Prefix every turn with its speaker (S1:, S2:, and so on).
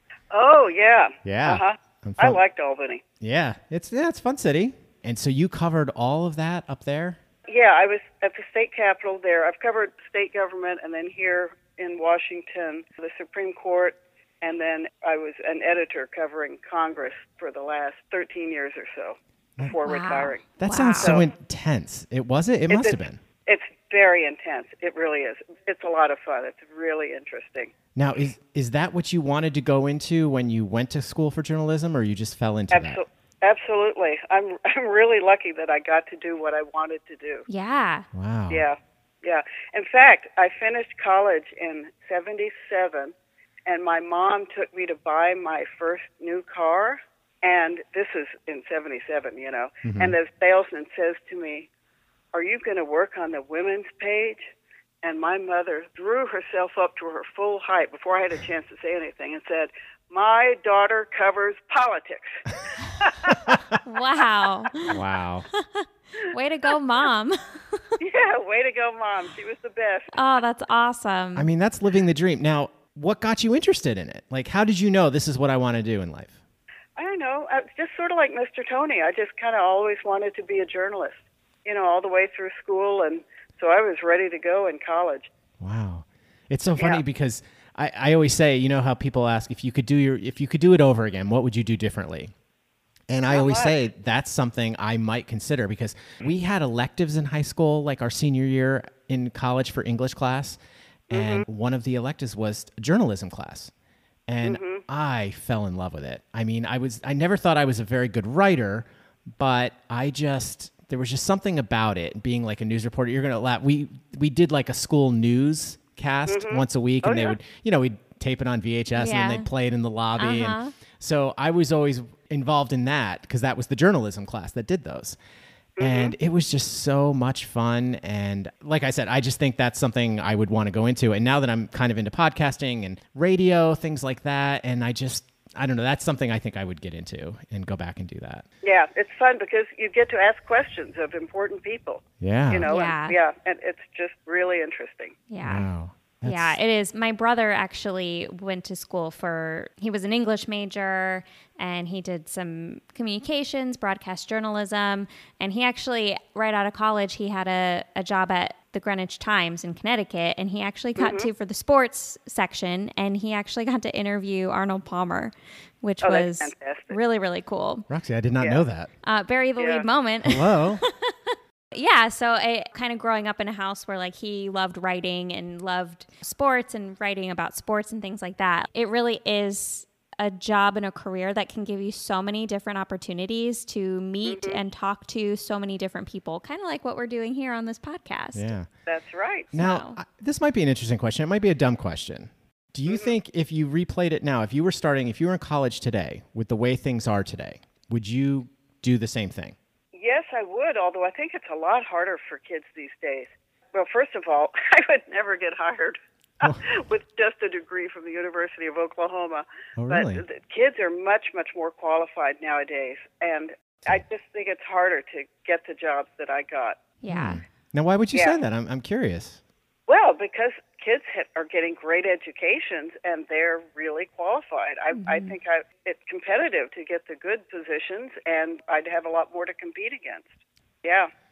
S1: Oh yeah.
S2: Yeah.
S1: Uh-huh.
S2: I'm
S1: I
S2: from-
S1: liked Albany.
S2: Yeah, it's yeah, it's a fun city. And so you covered all of that up there?
S1: Yeah, I was at the state capitol there. I've covered state government and then here in Washington, the Supreme Court, and then I was an editor covering Congress for the last 13 years or so before
S3: Wow.
S1: retiring.
S2: That
S3: Wow.
S2: sounds so intense. It was it? It must have
S1: it's-
S2: been.
S1: It's very intense. It really is. It's a lot of fun. It's really interesting.
S2: Now is is that what you wanted to go into when you went to school for journalism or you just fell into
S1: Absol- absolutely. I'm I'm really lucky that I got to do what I wanted to do.
S3: Yeah.
S2: that? Wow.
S1: Yeah, yeah. In fact, I finished college in '77, and my mom took me to buy my first new car. And this is in '77, you know. And the salesman says to me, "Are you going to work on the women's page?" And my mother drew herself up to her full height before I had a chance to say anything and said, "My daughter covers politics."
S3: Wow.
S2: Wow.
S3: Way to go, mom.
S1: yeah, way to go, Mom. She was the best.
S3: Oh, that's awesome.
S2: I mean, that's living the dream. Now, what got you interested in it? Like, how did you know this is what I want to do in life?
S1: I don't know. I, just sort of like Mr. Tony, I just kind of always wanted to be a journalist, you know, all the way through school. And so I was ready to go in college.
S2: Wow. It's so funny because I, I always say, you know how people ask if you could do your if you could do it over again, what would you do differently? And I always say that's something I might consider because we had electives in high school, like our senior year in college for English class. And one of the electives was journalism class. And I fell in love with it. I mean, I was I never thought I was a very good writer, but I just there was just something about it being like a news reporter. You're gonna laugh. We we did like a school news cast once a week, and they would you know we'd tape it on VHS and then
S3: Yeah.
S2: they'd play it in the lobby.
S3: Uh-huh.
S2: And so I was always involved in that because that was the journalism class that did those.
S3: Mm-hmm.
S2: And it was just so much fun. And like I said, I just think that's something I would want to go into. And now that I'm kind of into podcasting and radio, things like that, and I just, I don't know, that's something I think I would get into and go back and do that.
S1: Yeah, it's fun because you get to ask questions of important people,
S2: Yeah.
S1: you know.
S3: Yeah.
S1: And, yeah, and it's just really interesting.
S3: yeah.
S2: Wow.
S3: yeah, it is. My brother actually went to school for, he was an English major and he did some communications, broadcast journalism. And he actually, right out of college, he had a, a job at the Greenwich Times in Connecticut. And he actually got
S1: Mm-hmm.
S3: to for the sports section and he actually got to interview Arnold Palmer, which
S1: Oh,
S3: was
S1: that's fantastic.
S3: really, really cool.
S2: Roxy, I did not know that.
S3: Uh, bury the
S1: Yeah.
S3: lead moment.
S2: Hello.
S3: Yeah, so I kind of growing up in a house where like he loved writing and loved sports and writing about sports and things like that. It really is a job and a career that can give you so many different opportunities to meet
S1: Mm-hmm.
S3: and talk to so many different people, kind of like what we're doing here on this podcast.
S2: yeah.
S1: That's right.
S2: Now, I, this might be an interesting question. It might be a dumb question. Do
S1: Mm-hmm.
S2: you think if you replayed it now, if you were starting, if you were in college today with the way things are today, would you do the same thing?
S1: Yes, I would, although I think it's a lot harder for kids these days. Well, first of all, I would never get hired with just a degree from the University of Oklahoma.
S2: Oh, really?
S1: But the kids are much, much more qualified nowadays, and I just think it's harder to get the jobs that I got.
S3: Yeah.
S2: Now, why would you
S1: Yeah.
S2: say that? I'm, I'm curious.
S1: Well, because kids ha- are getting great educations and they're really qualified. I, I
S2: Mm-hmm.
S1: think I, it's competitive to get the good positions, and I'd have a lot more to compete against. Yeah.